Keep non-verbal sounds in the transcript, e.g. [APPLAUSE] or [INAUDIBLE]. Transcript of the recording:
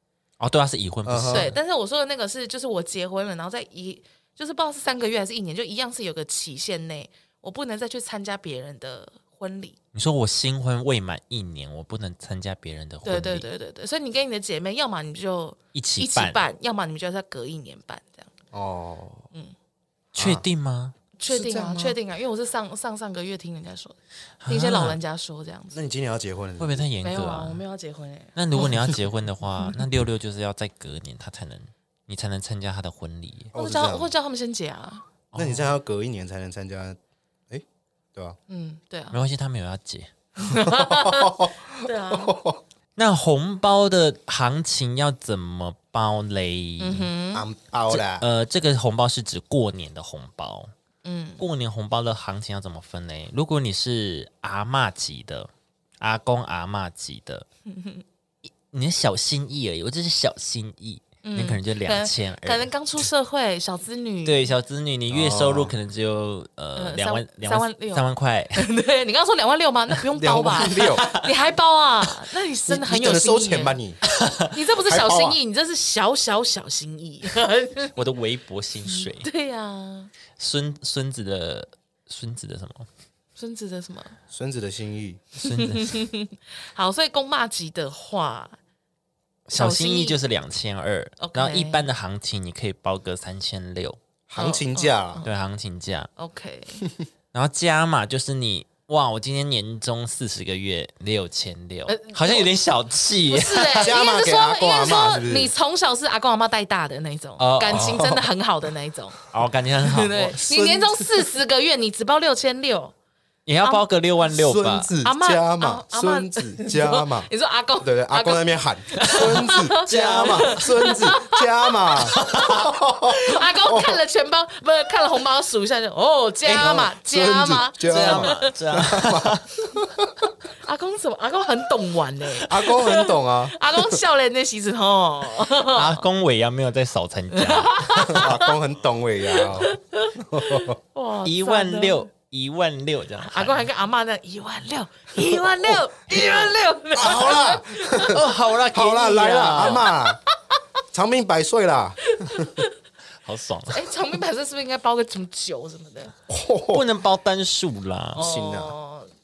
哦，对啊，是已婚不嗯哼是？对，但是我说的那个是，就是我结婚了，然后在一就是不知道是三个月还是一年，就一样是有个期限内，我不能再去参加别人的婚礼。你说我新婚未满一年，我不能参加别人的婚对礼，对对对对，所以你跟你的姐妹，要么你就一起一起办，办，要么你们就要再隔一年办这样。哦，确定吗？确是定这样啊，吗确定啊，因为我是上上上个月听人家说的，听一些老人家说这样子。那你今年要结婚了是会不不会是？太严啊没有格啊，我没有要结婚哎、那如 [LAUGHS] 果你要结婚的话，那六六就是要再隔年，他才能你才能参加他的婚礼。哦或者是这叫样或者叫他们先结啊。那你这样要隔一年才能参加，哎，对吧？嗯，对啊没，关系，他没有要结。 [LAUGHS] [LAUGHS] 对啊，哦那红包的行情要怎么包嘞？嗯俺包啦，呃，这个红包是指过年的红包。嗯，过年红包的行情要怎么分嘞？如果你是阿嬷级的，阿公阿嬷级 [LAUGHS] 的，你的小心意而已，我这是小心意，你可能就两千嗯可二能。刚出社会，小资女，对，小子女，你月收入哦可能只有呃呃两万三两三万六三万块， [LAUGHS] [LAUGHS] 对你刚刚说两万六吗？那不用包两吧万？六，你还包啊？那你 [LAUGHS] 真的很你有等着心收意钱吧耶你？你这不是小还包心啊意，你这是小小小 [LAUGHS] 心意。我的微薄薪水，对呀，孙孙子的孙子的什么孙子的什么？孙子的心意，孙子好，所以公骂级的话，小小心心意意就是两千二， OK 然后一般的行情你可以包个三千六，行情价嗯啦，对，行情价， OK，然后加码就是你哇，我今天年终四十个月六千六呃，好像有点小气耶。[LAUGHS] 是哎、加应码该给是阿说，公应该阿是嬷说是不是你从小是阿公阿妈带大的那一种，哦感情真的很好的那 [LAUGHS] 一种，哦，感觉很好对，不对？孙你年终四十个月，你只包六千六，也要包个六万六孙吧？子嗯阿嬷加码阿，阿嬷孙子加码 [LAUGHS] ，你说阿公，对对，阿公在那边喊孙子加码， [LAUGHS] 孙子加码，阿哦公看了钱包，不是看了红包数一下就哦加嘛加嘛，哎孙子加码。嘛，这样啊阿公怎么阿公很懂玩呢、阿公很懂 [LAUGHS] 啊，阿公笑脸那席子哦， [LAUGHS] 阿公尾牙没有在少参 [LAUGHS] 加，阿公很懂尾牙哦、哇，一万六，一万六这样。阿公还跟阿妈那一万六，一万哦六，一万六，好 [LAUGHS] 啦，哦，好啦，好啦，给你来啦，阿，妈，长命百岁啦！好爽，哎，长命百岁是不是应该包个什么酒什么的？不能包单数啦，行啊哦，